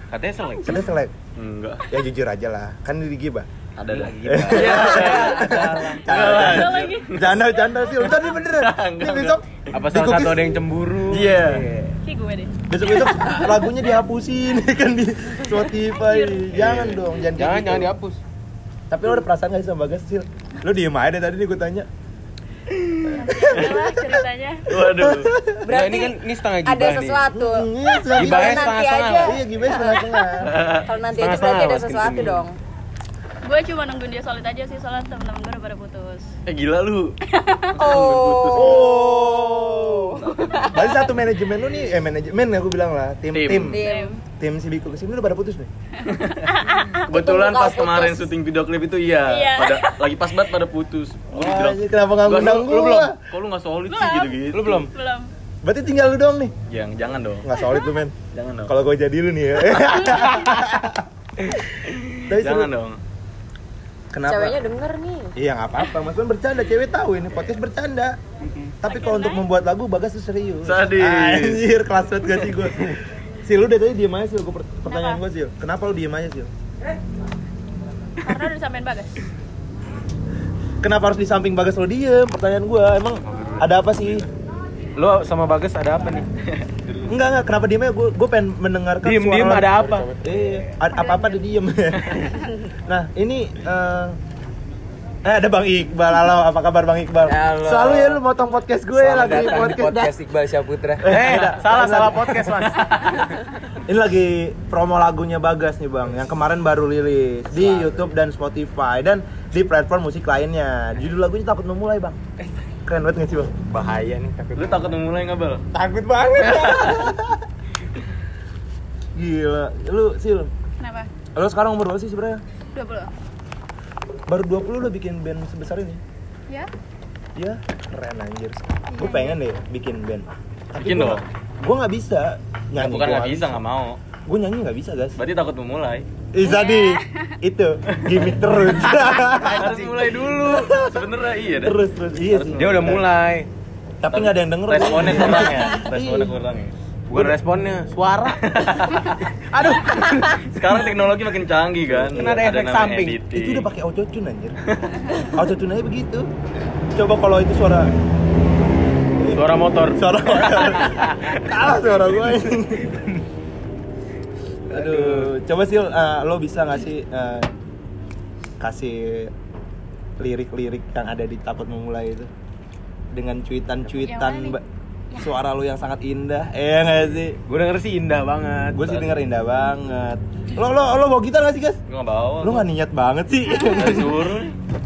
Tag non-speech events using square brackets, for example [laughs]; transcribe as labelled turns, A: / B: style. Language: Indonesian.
A: Katanya selek.
B: Katanya selek.
C: enggak
B: Ya jujur aja lah. Kan di gibah.
C: ada dah [laughs]
B: Iya.
D: Ada lagi.
B: Canda, canda sih. Udah nih beneran. [laughs] Ini besok
A: Apa
B: di
A: salah satu ada yang cemburu?
C: Iya.
D: Ki gue deh.
B: Besok besok lagunya dihapusin [laughs] kan di Spotify. Jangan dong, jangan kayak
A: Jangan
B: gitu.
A: jangan dihapus.
B: Tapi lo ada perasaan gak sih sama Bagas Sil? Lo diem aja deh tadi nih gue tanya.
D: Adalah ceritanya.
C: waduh
A: Berarti
E: Berarti
A: ini kan ini setengah gibah
E: ada
A: nih.
E: sesuatu.
B: Iya, setengah
A: Gibahnya
E: Nanti
A: setengah-setengah
E: aja.
B: Iya, gimana setengah-setengah. [laughs]
E: Kalau nanti aja berarti ada sesuatu dong.
D: Gue cuma nungguin dia solid aja sih soalnya temen-temen gue udah pada putus.
C: eh gila lu [laughs]
E: Oh.
B: Oh. [laughs] Berarti satu manajemen lu nih, eh manajemen aku bilang lah, tim
C: Tim.
B: tim.
E: Tim.
B: Tim si Biku ke sini udah pada putus nih. [laughs]
C: kebetulan pas kemarin syuting video klip itu iya
D: Iya.
C: pada lagi pas banget pada putus Gua
B: Wah,
C: bilang,
B: kenapa nggak
C: "Gua-
B: ngundang
C: lu, lu
B: gua?"
C: belum kok lu nggak solid sih
D: Belum.
C: gitu gitu
A: Lu belum?
D: Belum.
B: Berarti tinggal lu dong nih.
C: yang jangan dong
B: Nggak solid tuh men.
C: jangan dong
B: Kalau gue jadi lu nih ya. [laughs] Tapi seru.
C: jangan dong
B: Kenapa?
E: Ceweknya denger nih.
B: Iya nggak apa-apa, mas kan bercanda, cewek tahu ini podcast bercanda. Tapi kalau untuk membuat lagu bagas tuh serius.
C: Sadis.
B: Anjir, kelas banget gak sih gue? [laughs] Sil, lu dari tadi diem aja Sil, Gua per- pertanyaan gue Sil Kenapa lu diem aja Sil?
D: Karena udah disampein Bagas.
B: Kenapa harus di samping bagas lu diem? Pertanyaan gue, emang ada apa sih?
A: Lo sama Bagas ada apa nih? [laughs]
B: Enggak enggak, kenapa diemnya? Gue gue pengen mendengarkan
A: Diem,
B: suara
A: diem,
B: lo.
A: ada apa?
B: Iya, ada apa-apa dia diem. [laughs] nah, ini eh Eh, ada Bang Iqbal. Halo, apa kabar Bang Iqbal?
F: Halo.
B: Selalu ya lu motong podcast gue ya lagi
F: datang di
B: podcast.
F: podcast Iqbal Syaputra.
A: Eh,
B: Beda.
A: salah salah podcast mas. [laughs]
B: Ini lagi promo lagunya Bagas nih Bang, yang kemarin baru rilis di YouTube dan Spotify dan di platform musik lainnya. Judul lagunya takut memulai Bang. Keren banget nggak sih Bang?
F: Bahaya nih takut.
C: Lu takut memulai nggak bel?
F: Takut banget. [laughs]
B: Gila, lu Sil.
D: Kenapa?
B: Lu sekarang umur berapa sih sebenarnya?
D: 20
B: Baru 20 lu bikin band sebesar ini?
D: Ya?
B: Iya, keren anjir. Gue pengen deh bikin band. Tapi
C: Bikin
B: gua,
C: dong.
B: Gue nggak bisa
C: Ya,
B: nyanyi.
C: bukan
B: gua
C: nggak bisa nggak mau.
B: Gue nyanyi nggak bisa guys.
C: Berarti takut memulai.
B: Ih tadi itu gimmick terus. [laughs]
C: Harus mulai dulu. Sebenernya iya dah.
B: terus terus iya sih.
A: Dia udah mulai.
B: Tapi nggak ada yang denger.
C: Responnya
B: Iya.
C: kurang ya. [laughs] Responnya kurang ya.
A: Bukan responnya, suara. [laughs]
B: Aduh. [laughs]
C: Sekarang teknologi makin canggih kan.
A: Kan ada efek samping.
C: editing.
B: itu udah pakai auto tune anjir. [laughs] auto tune aja begitu. Coba kalau itu suara
A: Suara motor.
B: suara kalah suara gue ini. Aduh, coba sih eh, lo bisa nggak sih eh, kasih lirik-lirik yang ada di takut memulai itu dengan cuitan-cuitan Ba- suara lo yang sangat indah, eh nggak sih?
A: Gue denger sih indah banget.
B: Gue sih denger indah banget. Lo lo lo bawa gitar nggak sih guys?
C: Gua nggak bawa.
B: Lo nggak niat banget sih.
C: Suruh.